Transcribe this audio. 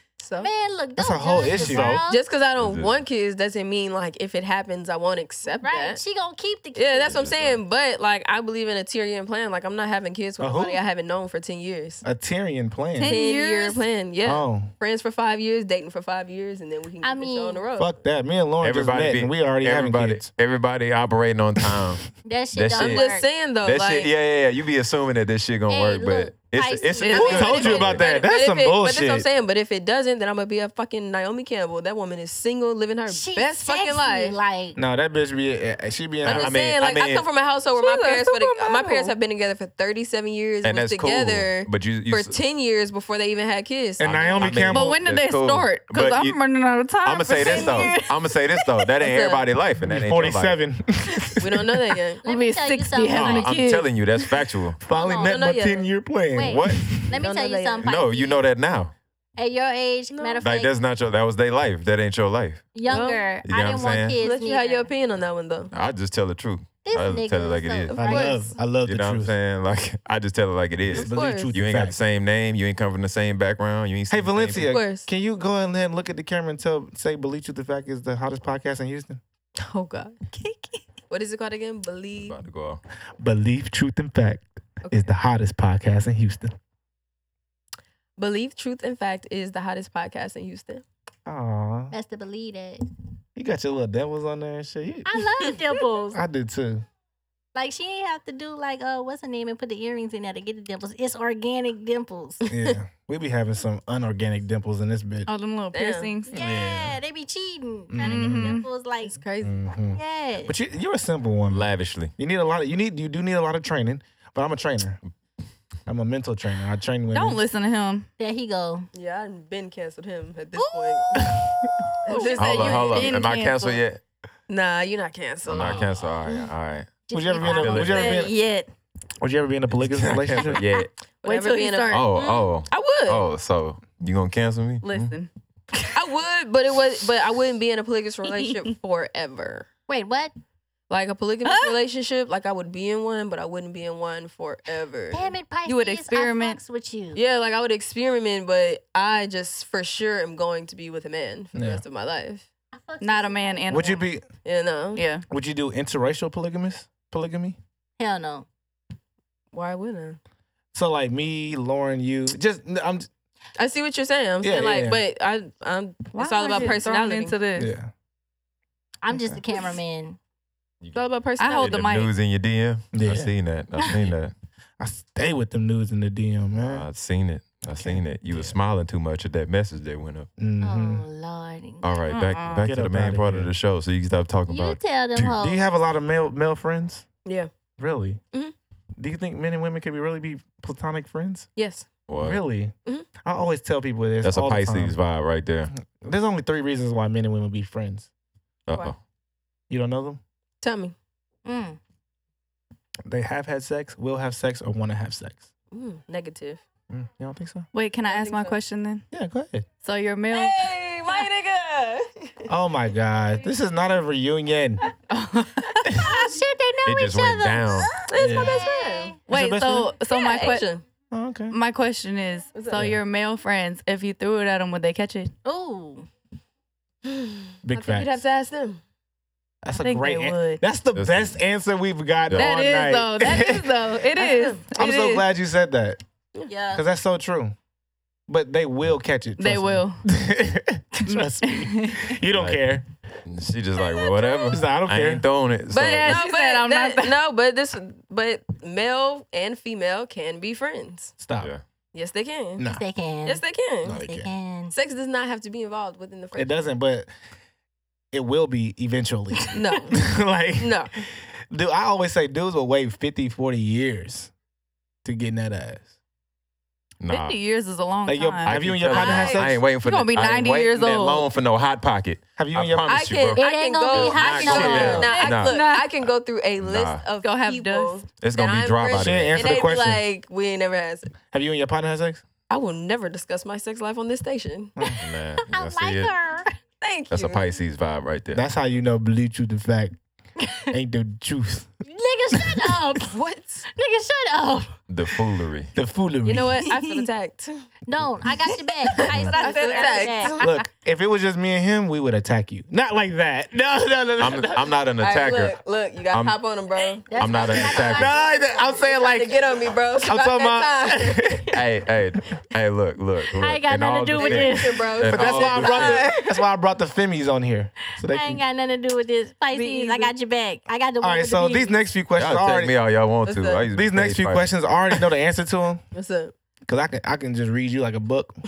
So Man, look, That's don't a whole judge the issue. girl. just because I don't Is it- want kids doesn't mean like if it happens, I won't accept right? that. She gonna keep the kid. Yeah, that's what I'm saying. But like, I believe in a Tyrian plan. Like, I'm not having kids with A who? somebody I haven't known for ten years. A Tyrian plan. Ten Ten year years? plan. Yeah, Oh, friends for five years, dating for five years, and then we can get I the show on mean- the road. fuck that. Me and Lauren Everybody, just met, be- and we already everybody, having kids. everybody operating on time. That shit That don't I'm shit- work. just saying though, that like shit, yeah, yeah, yeah. You be assuming that this shit gonna Hey, work, look, but it's, it's, Pisces. it's Who but told if you it- about but- that? but That's if some it- But that's what I'm bullshit. saying. But if it doesn't, then I'm gonna be a fucking Naomi Campbell. That woman is single, living her She best fucking sexy, life. Like No, that bitch be eh, she be in I'm her. just I mean- saying, I like I, mean- come from a household where my She's a parents, would, my supermodel. parents have been together for 37 years and was that's together cool. But you, you for s- 10 years before they even had kids. And I mean- Naomi I mean, Campbell- But when did that's they cool. start? Because But I'm you- running out of time. I'm gonna for say this 10 though. years. I'm gonna say this though. That ain't What's up? everybody life, and that ain't your life. Forty-seven. we don't know that yet. let We'll me be tell you 60 No, having something. a I'm kid. telling you, that's factual. Finally Hold on, met no, no, my yeah. ten-year plan. Wait. What? Let me Don't tell know you that something. No, you know that now. At your age, No. matter of Like fact, that's not your. That was their life. That ain't your life. younger. You know I what didn't I'm want saying? kids. Let you have neither. your opinion on that one though. I just tell the truth. This I'll nigga. tell it like it so is. I right. love, I love You the know what I'm truth. saying? Like I just tell it like it Of is. course. truth You ain't got the facts. same name. You ain't come from the same background. You ain't. Hey seen the same people. Of Valencia, course. can you go ahead and look at the camera and tell say Believe Truth the Fact is the hottest podcast in Houston? Oh God. what is it called again? Believe. About to go off. Believe Truth and Fact Okay. is the hottest podcast in Houston. Believe, truth, and fact is the hottest podcast in Houston. Aw. Best to believe that. You got your little devils on there and shit. You- I love dimples. I did too. Like she ain't have to do like uh what's her name and put the earrings in there to get the dimples. It's organic dimples. Yeah. we be having some unorganic dimples in this bitch. All them little Damn. piercings. Yeah, they be cheating. Trying to Mhm. get dimples like It's crazy. Mhm. yeah. But you, you're a simple one. man. Lavishly. You need a lot of you need you do need a lot of training, but I'm a trainer. I'm a mental trainer. I train women. Don't listen to him. There he go. Yeah, I've been canceled him at this Ooh. point. Oh, Just Hold say Hold on, up, you- hold up. been Am I canceled canceled. yet? Nah, you're not I'm canceled. not canceled. All right, all right. Just Would you ever be get in a out. would you ever Said be in, yet. would you ever be in a polygamous relationship? Yeah. Wait Whatever till he being a- starts. Oh, oh, I would. oh. So you gonna cancel me? Mm-hmm. Listen. I would, but it was but I wouldn't be in a polygamous relationship forever. Wait, what? Like a polygamous Huh? relationship, like I would be in one, but I wouldn't be in one forever. Damn it, Pisces. You would experiment. I fucks with you. Yeah, like I would experiment, but I just for sure am going to be with a man for the Yeah. rest of my life. I fucks Not a man and a would you woman. be You know? Yeah. would you do interracial polygamous polygamy? Hell no. Why wouldn't So like me, Lauren, you just I'm I? I see what you're saying. I'm Yeah, saying yeah, like, yeah. but I, I'm. it's all am I about getting thrown personality. Into this. yeah. I'm just a cameraman. Mm-hmm. You It's all about I personality. hold the mic. News in your DM. Yeah. I seen that. I seen that. I stay with them nudes in the DM, man. I seen it. I seen it. You were Yeah. smiling too much at that message that went up. Mhm. Oh Lord. All right, back Uh-uh. back Get to the up main outta part here. of the show, so you can stop talking You about tell them hoes. Do you have a lot of male male friends? Yeah. Really? Mhm. Do you think men and women could be really be platonic friends? Yes. what. Really? Mhm. I always tell people this. That's a all the time. Pisces vibe right there. There's only three reasons why men and women be friends. Uh Why? oh. You don't know them? Tell me. Mm. They have had sex, will have sex, or want to have sex. Mm, negative. Mm, you don't think so? Wait, can I, I ask think my so. question then? Yeah, go ahead. So you're male? Hey, my nigga. Oh my God. This is not a reunion. Oh shit, they It know each just went other. down. It's Yeah. my best friend. Wait, best so so my Yeah, que- Asia. Oh, okay. my question is, What's so up? your male friends, if you threw it at them, would they catch it? Ooh. I Big think you'd facts. have to ask them. That's I a think great they an- would. That's the That's- best answer we've gotten Yeah. all That is night. though. That is though. It is. I'm It so is. glad you said that Yeah. because that's so true. But they will catch it. They trust me. will. Trust me. You don't Like- care. She just like well, whatever. She's like, I don't I care. ain't throwing it. so- But yeah, she no, but said I'm not that, no, but this, but male and female can be friends. Stop. Yeah. Yes, they can. No, Yes, they can. Yes, they can. No, Yes, they they can't. can. Sex does not have to be involved within the it friendship. doesn't. But it will be eventually. No, like, no. dude, I always say dudes will wait 50, 40 years to get in that ass. Nah. Fifty years is a long Like, time. your- have keep you and your telling partner had you, sex? I ain't waiting for You gonna that- be I ain't 90 waiting years that old. long for no hot pocket. Have you I and your promise I you, can. bro. I It can ain't go. gonna be I hot can no go, more. nah, I, Nah. look, I can go through a Nah. list of Go have people. dust. It's gonna that be I'm drop out friends She of ain't it. with, answer and the they be question. like, "We ain't never had." Sex. have you and your partner had sex? I will never discuss my sex life on this station. Mm. Man, I I see like it. her. Thank That's you. a Pisces vibe right there. That's how you know blue truth the fact ain't the truth. Nigga, shut up. What? Nigga, shut up. the foolery. The foolery. You know what? I feel attacked. Don't. I got your back. Pisces. I feel I got your attacked. back. Look, if it was just me and him, we would attack you. Not like that. No, no, no, no. I'm, no. I'm not an All right, attacker. look, look, you gotta I'm- hop on him, bro. That's I'm not why an I got attacker. my- No, I'm saying to like get on me, bro. I'm talking about. hey, hey, hey, look, look. look. I ain't got In nothing all to do with defense- this. bro. And But that's all why I the- brought the that's why I brought the Femmies on here. So they I ain't can, got nothing to do with this. Pisces, I got your back. I got the all one right, with the so bees. these next few questions I Y'all take already me all y'all want What's to. up? I used to these be next paid few by- questions I already know the answer to them What's up? because I can I can just read you like a book.